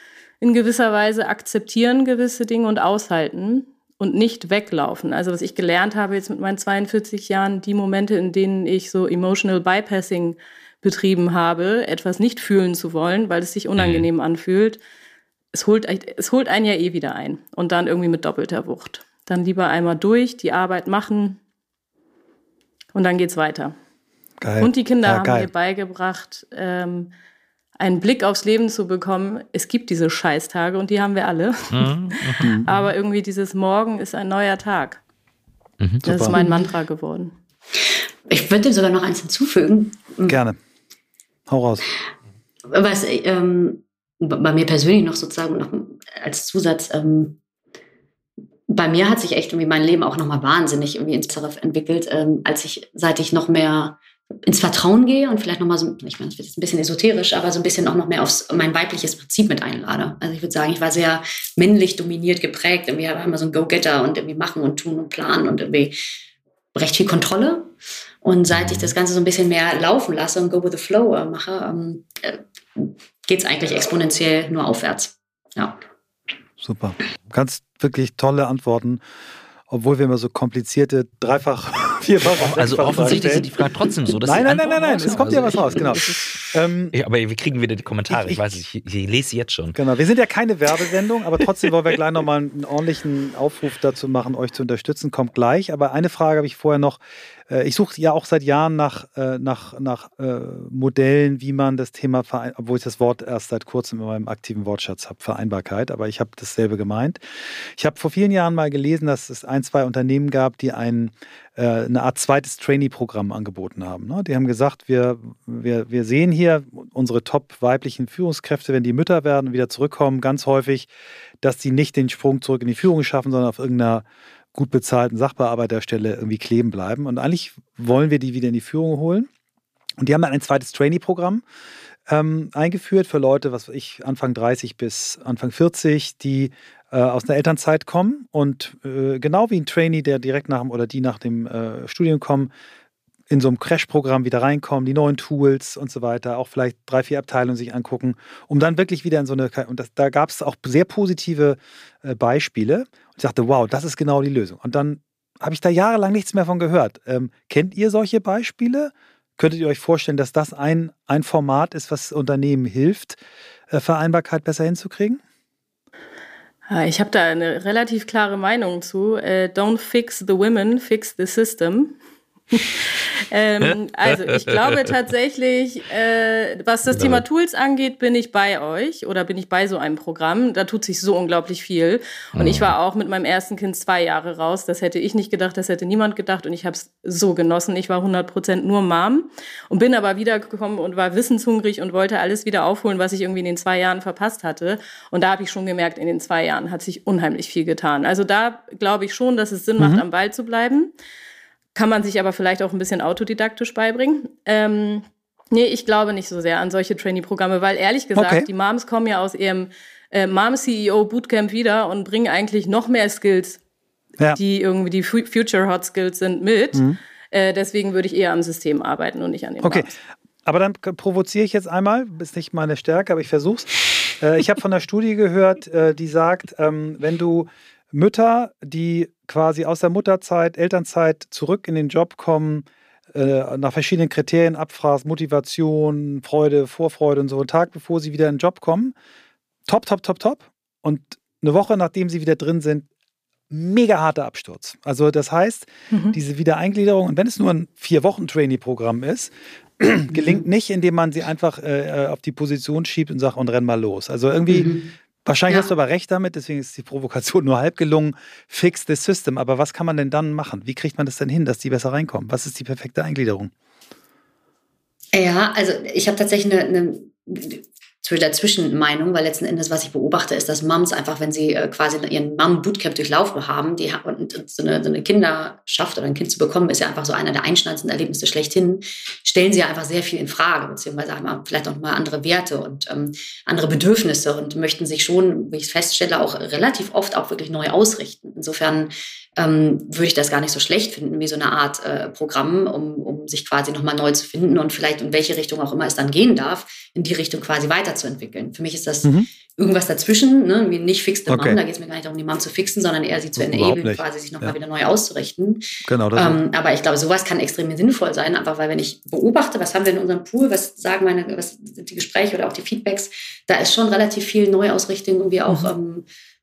in gewisser Weise akzeptieren gewisse Dinge und aushalten und nicht weglaufen. Also was ich gelernt habe jetzt mit meinen 42 Jahren, die Momente, in denen ich so emotional bypassing betrieben habe, etwas nicht fühlen zu wollen, weil es sich unangenehm mhm. anfühlt, es holt, es holt einen ja eh wieder ein und dann irgendwie mit doppelter Wucht. Dann lieber einmal durch, die Arbeit machen und dann geht's weiter. Geil. Und die Kinder ja, haben mir beigebracht, ähm, einen Blick aufs Leben zu bekommen. Es gibt diese Scheißtage und die haben wir alle. Mhm. mhm. Aber irgendwie dieses Morgen ist ein neuer Tag. Mhm, das ist mein Mantra geworden. Ich würde sogar noch eins hinzufügen. Gerne. Hau raus. Was ähm, bei mir persönlich noch sozusagen noch als Zusatz, ähm, bei mir hat sich echt irgendwie mein Leben auch nochmal wahnsinnig irgendwie ins Zerriff entwickelt, ähm, als ich, seit ich noch mehr ins Vertrauen gehe und vielleicht nochmal so, ich meine, das wird jetzt ein bisschen esoterisch, aber so ein bisschen auch noch mehr aufs mein weibliches Prinzip mit einlade. Also ich würde sagen, ich war sehr männlich dominiert geprägt. Irgendwie war immer so ein Go-Getter und irgendwie machen und tun und planen und irgendwie recht viel Kontrolle. Und seit ich das Ganze so ein bisschen mehr laufen lasse und go with the flow äh, mache, ähm, äh, geht es eigentlich exponentiell nur aufwärts. Ja. Super. Ganz wirklich tolle Antworten obwohl wir immer so komplizierte Dreifach, Vierfach. Also offensichtlich sind die Fragen trotzdem so. nein, nein, nein, nein, nein, es kommt ja was raus, genau. Ähm, aber wir kriegen wieder die Kommentare, ich, weiß es, ich, lese sie jetzt schon. Genau, wir sind ja keine Werbesendung, aber trotzdem wollen wir gleich nochmal einen ordentlichen Aufruf dazu machen, euch zu unterstützen, kommt gleich. Aber eine Frage habe ich vorher noch, ich suche ja auch seit Jahren nach, äh, nach, nach äh, Modellen, wie man das Thema, obwohl ich das Wort erst seit kurzem in meinem aktiven Wortschatz habe, Vereinbarkeit, aber ich habe dasselbe gemeint. Ich habe vor vielen Jahren mal gelesen, dass es ein, zwei Unternehmen gab, die ein, eine Art zweites Trainee-Programm angeboten haben. Ne? Die haben gesagt, wir, wir, wir sehen hier unsere top weiblichen Führungskräfte, wenn die Mütter werden und wieder zurückkommen, ganz häufig, dass sie nicht den Sprung zurück in die Führung schaffen, sondern auf irgendeiner gut bezahlten Sachbearbeiterstelle irgendwie kleben bleiben. Und eigentlich wollen wir die wieder in die Führung holen. Und die haben dann ein zweites Trainee-Programm ähm, eingeführt für Leute, was ich, Anfang 30 bis Anfang 40, die äh, aus einer Elternzeit kommen und äh, genau wie ein Trainee, der direkt nach dem oder die nach dem äh, Studium kommen, in so einem Crash-Programm wieder reinkommen, die neuen Tools und so weiter, auch vielleicht drei, vier Abteilungen sich angucken, um dann wirklich wieder in so eine, und das, da gab es auch sehr positive äh, Beispiele. Und ich dachte, wow, das ist genau die Lösung. Und dann habe ich da jahrelang nichts mehr von gehört. Ähm, kennt ihr solche Beispiele? Könntet ihr euch vorstellen, dass das ein, ein Format ist, was Unternehmen hilft, äh, Vereinbarkeit besser hinzukriegen? Ich habe da eine relativ klare Meinung zu. Äh, don't fix the women, fix the system. ähm, also ich glaube tatsächlich, äh, was das Thema Tools angeht, bin ich bei euch oder bin ich bei so einem Programm. Da tut sich so unglaublich viel. Und ich war auch mit meinem ersten Kind zwei Jahre raus. Das hätte ich nicht gedacht, das hätte niemand gedacht. Und ich habe es so genossen. Ich war 100 Prozent nur Mom und bin aber wiedergekommen und war wissenshungrig und wollte alles wieder aufholen, was ich irgendwie in den zwei Jahren verpasst hatte. Und da habe ich schon gemerkt, in den zwei Jahren hat sich unheimlich viel getan. Also da glaube ich schon, dass es Sinn macht, mhm. am Ball zu bleiben. Kann man sich aber vielleicht auch ein bisschen autodidaktisch beibringen. Ähm, nee, ich glaube nicht so sehr an solche Trainee-Programme, weil ehrlich gesagt, okay. die Moms kommen ja aus ihrem äh, Mom-CEO Bootcamp wieder und bringen eigentlich noch mehr Skills, ja. die irgendwie die Future Hot Skills sind, mit. Mhm. Äh, deswegen würde ich eher am System arbeiten und nicht an den Okay. Moms. Aber dann provoziere ich jetzt einmal, ist nicht meine Stärke, aber ich versuche es. Äh, ich habe von einer Studie gehört, äh, die sagt, ähm, wenn du Mütter, die quasi aus der Mutterzeit, Elternzeit zurück in den Job kommen, äh, nach verschiedenen Kriterien abfragst, Motivation, Freude, Vorfreude und so, einen Tag bevor sie wieder in den Job kommen, top, top, top, top. Und eine Woche nachdem sie wieder drin sind, mega harter Absturz. Also das heißt, mhm. diese Wiedereingliederung, und wenn es nur ein Vier-Wochen-Trainee-Programm ist, gelingt nicht, indem man sie einfach äh, äh, auf die Position schiebt und sagt, und renn mal los. Also irgendwie mhm. Wahrscheinlich ja. hast du aber recht damit, deswegen ist die Provokation nur halb gelungen. Fix the system. Aber was kann man denn dann machen? Wie kriegt man das denn hin, dass die besser reinkommen? Was ist die perfekte Eingliederung? Ja, also ich habe tatsächlich eine, eine Zwischenmeinung, weil letzten Endes, was ich beobachte, ist, dass Mums einfach, wenn sie äh, quasi ihren Mom-Bootcamp durchlaufen haben, die, und, so, eine, so eine Kinderschaft oder ein Kind zu bekommen, ist ja einfach so einer der einschneidendsten Erlebnisse schlechthin, stellen sie ja einfach sehr viel in Frage, beziehungsweise haben vielleicht auch mal andere Werte und ähm, andere Bedürfnisse und möchten sich schon, wie ich es feststelle, auch relativ oft auch wirklich neu ausrichten. Insofern ähm, würde ich das gar nicht so schlecht finden, wie so eine Art äh, Programm, um, um sich quasi nochmal neu zu finden und vielleicht in welche Richtung auch immer es dann gehen darf, in die Richtung quasi weiterzuentwickeln. Für mich ist das mhm. irgendwas dazwischen, ne? wie nicht fix the okay. Mom, da geht es mir gar nicht darum, die Mom zu fixen, sondern eher sie zu enablen, quasi sich nochmal ja. wieder neu auszurichten. Genau. Das ähm, aber ich glaube, sowas kann extrem sinnvoll sein, einfach weil wenn ich beobachte, was haben wir in unserem Pool, was sagen meine, was sind die Gespräche oder auch die Feedbacks, da ist schon relativ viel Neuausrichtung irgendwie auch mhm. ähm,